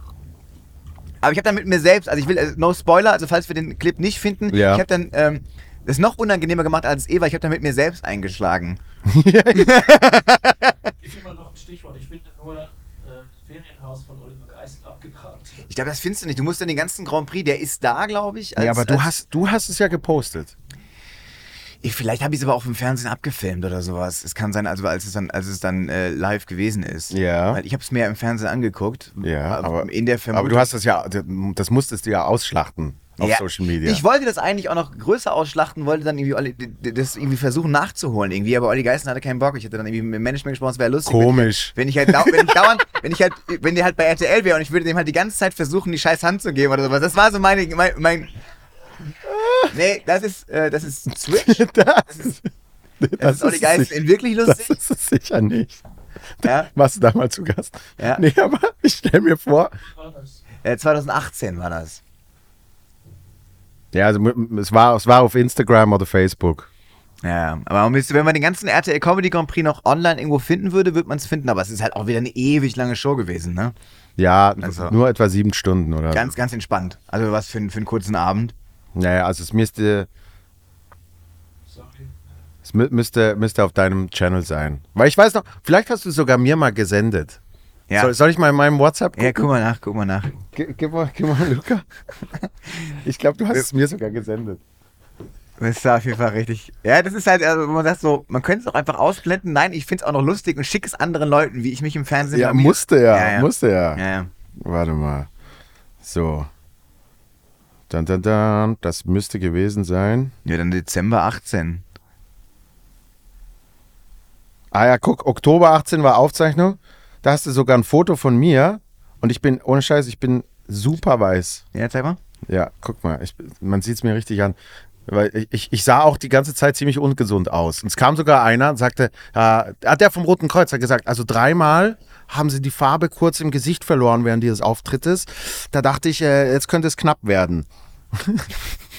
Aber ich habe dann mit mir selbst, also ich will, also no Spoiler, also falls wir den Clip nicht finden, Ja. ich habe dann ähm, das noch unangenehmer gemacht als Eva, ich habe dann mit mir selbst eingeschlagen. Ich immer noch ein Stichwort. Ich bin nur äh, Ferienhaus von Oliver Geist abgeparkt. Ich glaube, das findest du nicht. Du musst dann den ganzen Grand Prix, der ist da, glaube ich. als- ja, aber du als- hast, du hast es ja gepostet. Ich, vielleicht habe ich es aber auch im Fernsehen abgefilmt oder sowas. Es kann sein, also als es dann, als es dann äh, live gewesen ist. Ja. Weil ich habe es mir im Fernsehen angeguckt. Ja, ähm, aber, in der aber du Vermutung- hast das ja, das musstest du ja ausschlachten auf Ja. Social Media. Ich wollte das eigentlich auch noch größer ausschlachten, wollte dann irgendwie Olli, d- d- das irgendwie versuchen nachzuholen irgendwie, aber Olli Geißen hatte keinen Bock. Ich hätte dann irgendwie mit dem Management gesprochen, es wäre lustig. Komisch. Wenn ich halt dau wenn ich dauernd, wenn ich halt, wenn der halt bei RTL wäre und ich würde dem halt die ganze Zeit versuchen, die scheiß Hand zu geben oder sowas. Das war so meine, mein, mein Nee, das ist, äh, das ist ein Switch. Das, Das ist Olli Geißen nicht- in wirklich Das lustig. ist es sicher nicht. Ja, Warst du da mal zu Gast? Ja. Nee, aber ich stelle mir vor. Wie war das? äh, 2018 war das. Ja, also m- es war, es war auf Instagram oder Facebook. Ja, aber man müsste, wenn man den ganzen RTL Comedy Grand Prix noch online irgendwo finden würde, würde man es finden. Aber es ist halt auch wieder eine ewig lange Show gewesen, ne? Ja, Also- nur etwa sieben Stunden oder Ganz, ganz entspannt. Also was für, einen- für einen kurzen Abend. Naja, also es müsste, Sorry. es mü- müsste, müsste auf deinem Channel sein. Weil ich weiß noch, vielleicht hast du es sogar mir mal gesendet. Ja. Soll, soll ich mal in meinem WhatsApp gucken? ja, guck mal nach, guck mal nach. Ge- Gib mal, gib mal Luca. Ich glaube, du hast es mir sogar gesendet. Das ist auf jeden Fall richtig. Ja, das ist halt, also, man sagt so, man könnte es auch einfach ausblenden. Nein, ich finde es auch noch lustig und schick es anderen Leuten, wie ich mich im Fernsehen Ja, blamier. musste ja, Ja, ja. musste ja. Ja, ja. Warte mal. So. Dann, dann, dann. Das müsste gewesen sein. ja, dann Dezember 18. Ah ja, guck, Oktober 18 war Aufzeichnung. Da hast du sogar ein Foto von mir. Und ich bin, ohne Scheiß, ich bin super weiß. Ja, zeig mal. Ja, guck mal, ich, man sieht es mir richtig an. Weil ich- ich, ich sah auch die ganze Zeit ziemlich ungesund aus. Und es kam sogar einer und sagte, äh, ah, der vom Roten Kreuz hat gesagt, also dreimal haben sie die Farbe kurz im Gesicht verloren während dieses Auftrittes. Da dachte ich, äh, jetzt könnte es knapp werden.